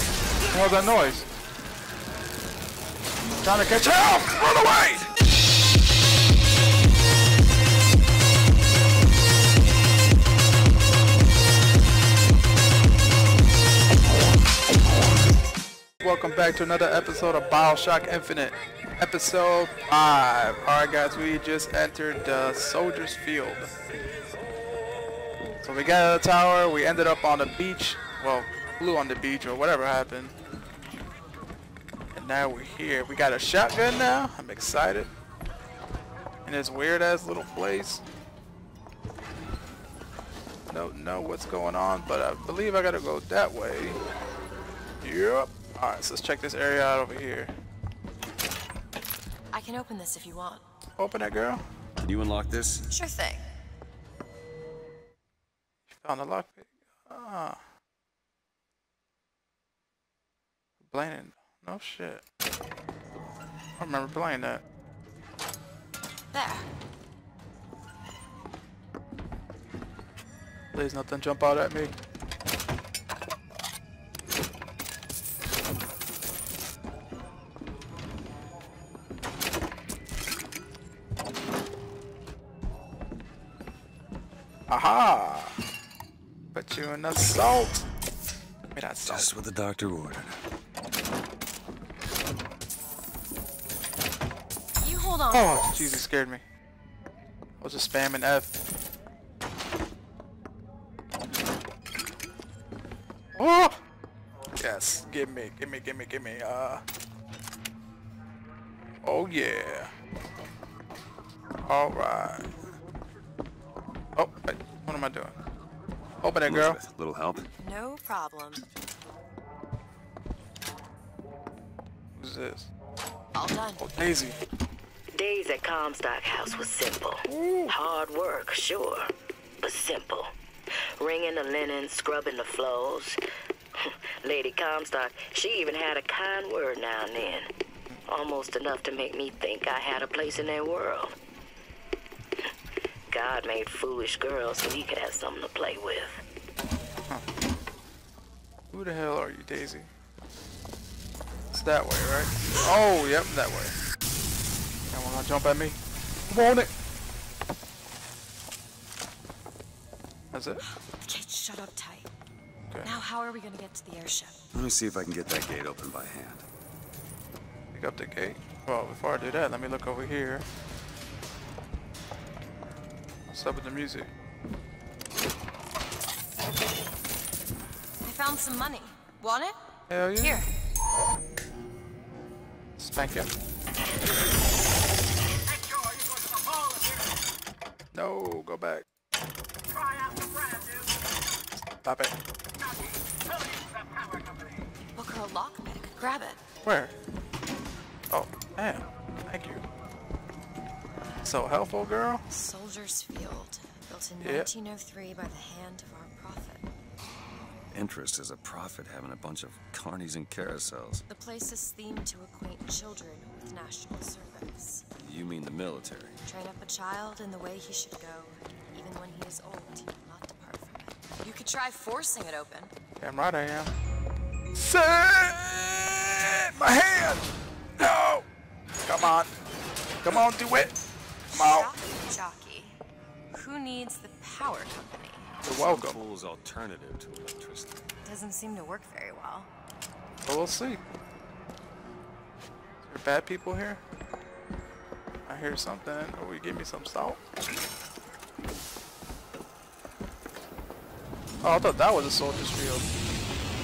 hell's that noise? Trying to catch help! Run away! Welcome back to another episode of Bioshock Infinite. Episode 5. Alright guys, we just entered the Soldier's Field. So we got out of the tower, we ended up on the beach. Well, flew on the beach or whatever happened. And now we're here. We got a shotgun now. I'm excited. In this weird ass little place. Don't know what's going on, but I believe I gotta go that way. Yep. Alright, so let's check this area out over here. I can open this if you want. Open it, girl. Can you unlock this? Sure thing. Found the lockpick. Ah. Blandon. No shit. I remember playing that. There. Please nothing jump out at me. Aha! Put you in the salt. Give me that salt. Just what the doctor ordered. You hold on. Oh, Jesus, scared me. I was just spamming F. Oh! Yes, give me, give me, give me, give me, uh... Oh, yeah. Alright. Oh, wait, what am I doing? Open it, girl. Elizabeth, little help? No problem. Who's this? All done. Oh, Daisy. Days at Comstock House was simple. Hard work, sure, but simple. Wringing the linen, scrubbing the floors. Lady Comstock, she even had a kind word now and then. Almost enough to make me think I had a place in their world. God made foolish girls so he could have something to play with. Who the hell are you, Daisy? It's that way, right? Oh, yep, that way. You wanna jump at me? Come on it! That's it? The gate's shut up tight. Okay. Now how are we gonna get to the airship? Let me see if I can get that gate open by hand. Pick up the gate. Well, before I do that, let me look over here. What's up with the music? I found some money. Want it? Hell yeah. Here. Spank ya. Go back. Stop it. Look her a lockpick. Grab it. Where? Oh, damn. Thank you. So helpful, girl. Soldier's Field. Built in Yeah. 1903 by the hand of our prophet. Interest is a prophet having a bunch of carnies and carousels. The place is themed to acquaint children with national service. You mean the military? Train up a child in the way he should go, even when he is old, he will not depart from it. You could try forcing it open. Damn right I am. Set my hand. No. Come on. Come on, do it. Come on. Shock jockey. Who needs the power company? You're welcome. Fool's alternative to electricity. Doesn't seem to work very well. But we'll see. Is there bad people here? I hear something. Oh, you give me some salt. Oh, I thought that was a soldier's field.